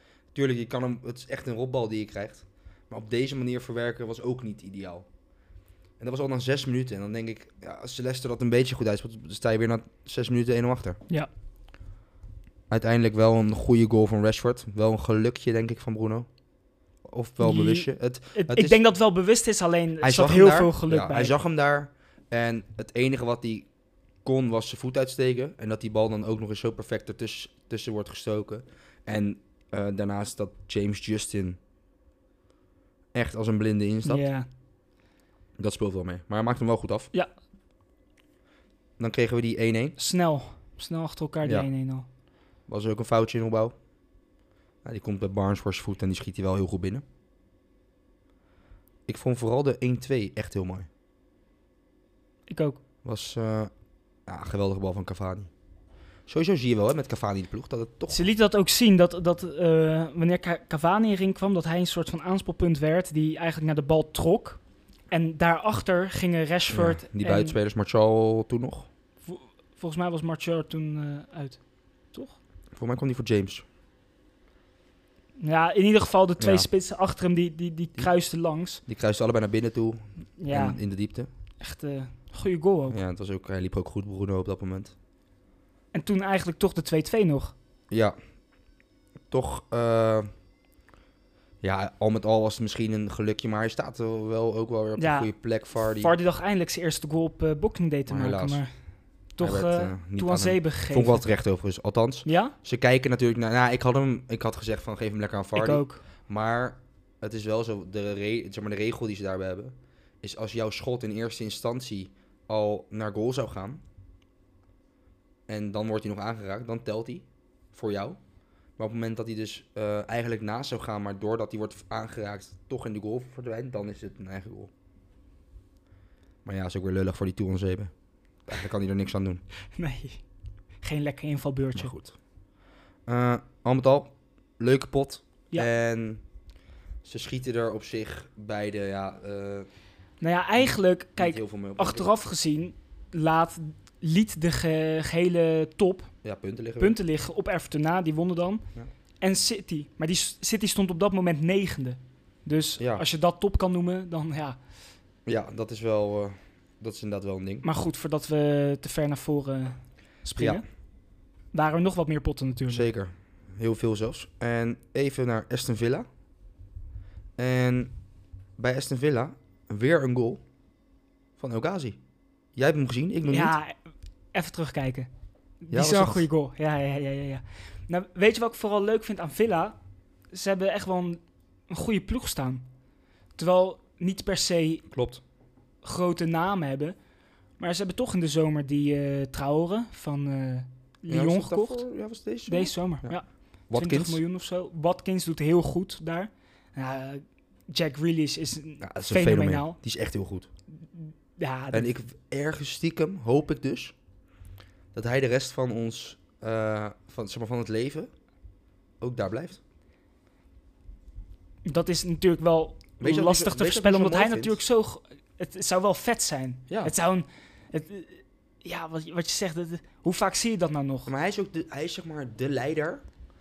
tuurlijk je kan hem, het is echt een rotbal die je krijgt, maar op deze manier verwerken was ook niet ideaal. En dat was al na zes minuten en dan denk ik ja, als Celeste dat een beetje goed uitspeelt, dan sta je weer na zes minuten 1-0 achter. Ja. Uiteindelijk wel een goede goal van Rashford, wel een gelukje denk ik van Bruno. Of wel Je- bewustje. Het, Het- Het ik is- denk dat het wel bewust is, alleen er hij zat zag hem heel daar. veel geluk Ja, bij. Hij zag hem daar. En het enige wat hij kon was zijn voet uitsteken. En dat die bal dan ook nog eens zo perfect ertussen tussen wordt gestoken. En eh, daarnaast dat James Justin echt als een blinde instapt. Ja. Dat speelt wel mee. Maar hij maakt hem wel goed af. Ja. Dan kregen we die 1-1. Snel. Snel achter elkaar die Ja. 1-1 al. Was er ook een foutje in opbouw. Ja, die komt bij Barnes voor zijn voet en die schiet hij wel heel goed binnen. Ik vond vooral de 1-2 echt heel mooi. Ik ook. was eh, ja, een geweldige bal van Cavani. Sowieso zie je wel hè, met Cavani in de ploeg dat het toch... Ze liet dat ook zien, dat, dat eh, wanneer Ca- Cavani erin kwam, dat hij een soort van aanspelpunt werd, die eigenlijk naar de bal trok. En daarachter gingen Rashford Ja, die en- buitenspelers, Martial toen nog. Volgens mij was Martial toen eh, uit. Voor mij kwam die voor James. Nou Ja, in ieder geval de twee Ja. spitsen achter hem, die, die, die kruisten langs. Die kruisten allebei naar binnen toe Ja, en in de diepte. echt een goede goal ook. Ja, het was ook, hij liep ook goed, Bruno, op dat moment. En toen eigenlijk toch de 2-2 nog. Ja, toch... eh, ja, al met al was het misschien een gelukje, maar hij staat er wel ook wel weer op Ja, een goede plek, Vardy. Vardy dacht eindelijk zijn eerste goal op eh Boxing Day te Maar maken, helaas. maar toch Hij eh werd, eh, niet aan Toan hem- Zebe gegeven. Vond ik wel terecht overigens, althans. Ja, Ze kijken natuurlijk naar... Nou, ik had, hem, ik had gezegd van geef hem lekker aan Vardy. ik ook. Maar het is wel zo, de, re- zeg maar, de regel die ze daarbij hebben, is als jouw schot in eerste instantie al naar goal zou gaan, en dan wordt hij nog aangeraakt, dan telt hij voor jou. Maar op het moment dat hij dus eh, eigenlijk naast zou gaan, maar doordat hij wordt aangeraakt, toch in de goal verdwijnt, dan is het een eigen goal. Maar ja, is ook weer lullig voor die Tour Zeben. Eigenlijk kan hij er niks aan doen. Nee, geen lekker Maar invalbeurtje. goed. Eh, al met al, leuke pot. Ja. En ze schieten er op zich beide, ja, eh, Nou ja, eigenlijk, niet kijk, heel veel mee op. achteraf gezien laat, liet de ge- gehele top Ja, punten liggen. punten liggen op Everton na, die wonnen dan. Ja. En City. Maar die S- City stond op dat moment negende. Dus Ja. als je dat top kan noemen, dan ja. weer. Ja, dat is wel, eh, dat is inderdaad wel een ding. Maar goed, voordat we te ver naar voren springen, waren er nog wat meer potten natuurlijk. Zeker. Heel veel zelfs. En even naar Aston Villa. En bij Aston Villa weer een goal van El Ghazi. Jij hebt hem gezien, ik nog niet. ja, even terugkijken. Die was is wel een dat- goede goal. Ja, ja, ja, ja, ja. Nou, weet je wat ik vooral leuk vind aan Villa? Ze hebben echt wel een, een goede ploeg staan. Terwijl niet per se Klopt. grote namen hebben. Maar ze hebben toch in de zomer die eh Traore van eh, Lyon gekocht. Ja, was het deze? Deze zomer, Ja. ja. Watkins. 20 miljoen of zo. Watkins doet heel goed daar. Ja, Jack Grealish is een- Ja, dat is een fenomenaal. fenomeen. Die is echt heel goed. Ja, dat- En ik ergens stiekem hoop ik dus dat hij de rest van ons, eh, van, zeg maar, van het leven ook daar blijft. Dat is natuurlijk wel Weet je wat lastig ik- te weet je wat ik voorspellen, zo omdat hij mooi vind? natuurlijk zo... g- Het zou wel vet zijn. Ja. Het zou een... Het, eh, ja, wat, je- wat je zegt, het- hoe vaak zie je dat nou nog? Maar hij is ook de, hij is zeg maar de leider